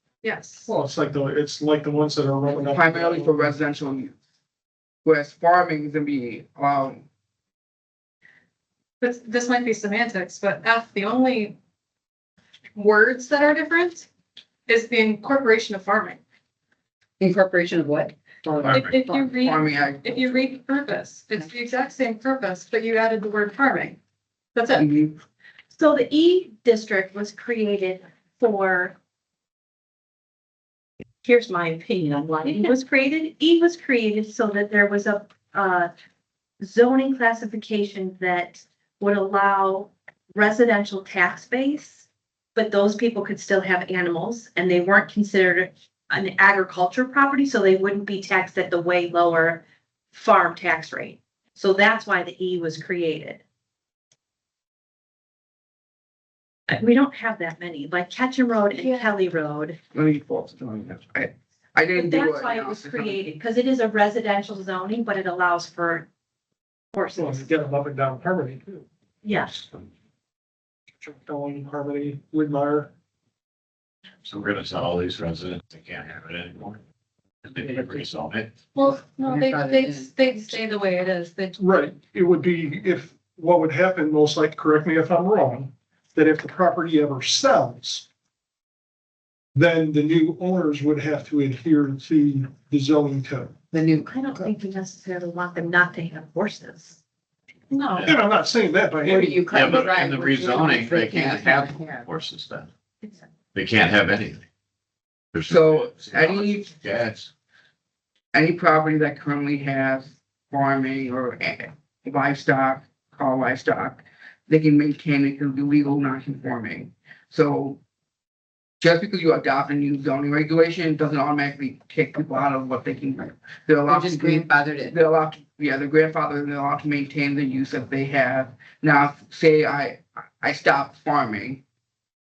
Yes. Well, it's like the, it's like the ones that are rolling up. primarily for residential use. Whereas farming can be, um, This, this might be semantics, but F, the only words that are different is the incorporation of farming. Incorporation of what? If, if you read, farming ag. if you read purpose, it's the exact same purpose, but you added the word farming. That's it. Mhm. So the E district was created for. Here's my opinion on why E was created. E was created so that there was a, uh, zoning classification that would allow residential tax base. But those people could still have animals and they weren't considered an agriculture property, so they wouldn't be taxed at the way lower farm tax rate. So that's why the E was created. Uh, We don't have that many, like Ketchum Road Yeah. and Kelly Road. Let me pause. it. I, I didn't But do. that's an why it analysis was on- created, because it is a residential zoning, but it allows for So if you horses. get them up and down Harmony too. Yeah, Going Harmony, Widmar. So we're gonna tell all these residents they can't have it anymore. And they can rezone it. Well, no, they, Yeah. they, they stay the way it is. They, Right, it would be if, what would happen, most likely, correct me if I'm wrong, that if the property ever sells, then the new owners would have to adhere to the zoning code. The new. I don't think we necessarily want them not to have horses. no, And I'm not saying that by Where do any, you Yeah, cut the but drive? in the where do you rezoning, they can't have have. horses then. It's- They can't have anything. There's So no- any, Yes, any property that currently has farming or a- livestock, call livestock, they can maintain it through legal non-conforming. So just because you adopt a new zoning regulation doesn't automatically kick people out of what they can, do. they're They're allowed to just do grandfathered in. they're allowed, to yeah, the grandfather, they're allowed to maintain the use that they have. Now, if- say I, I stopped farming.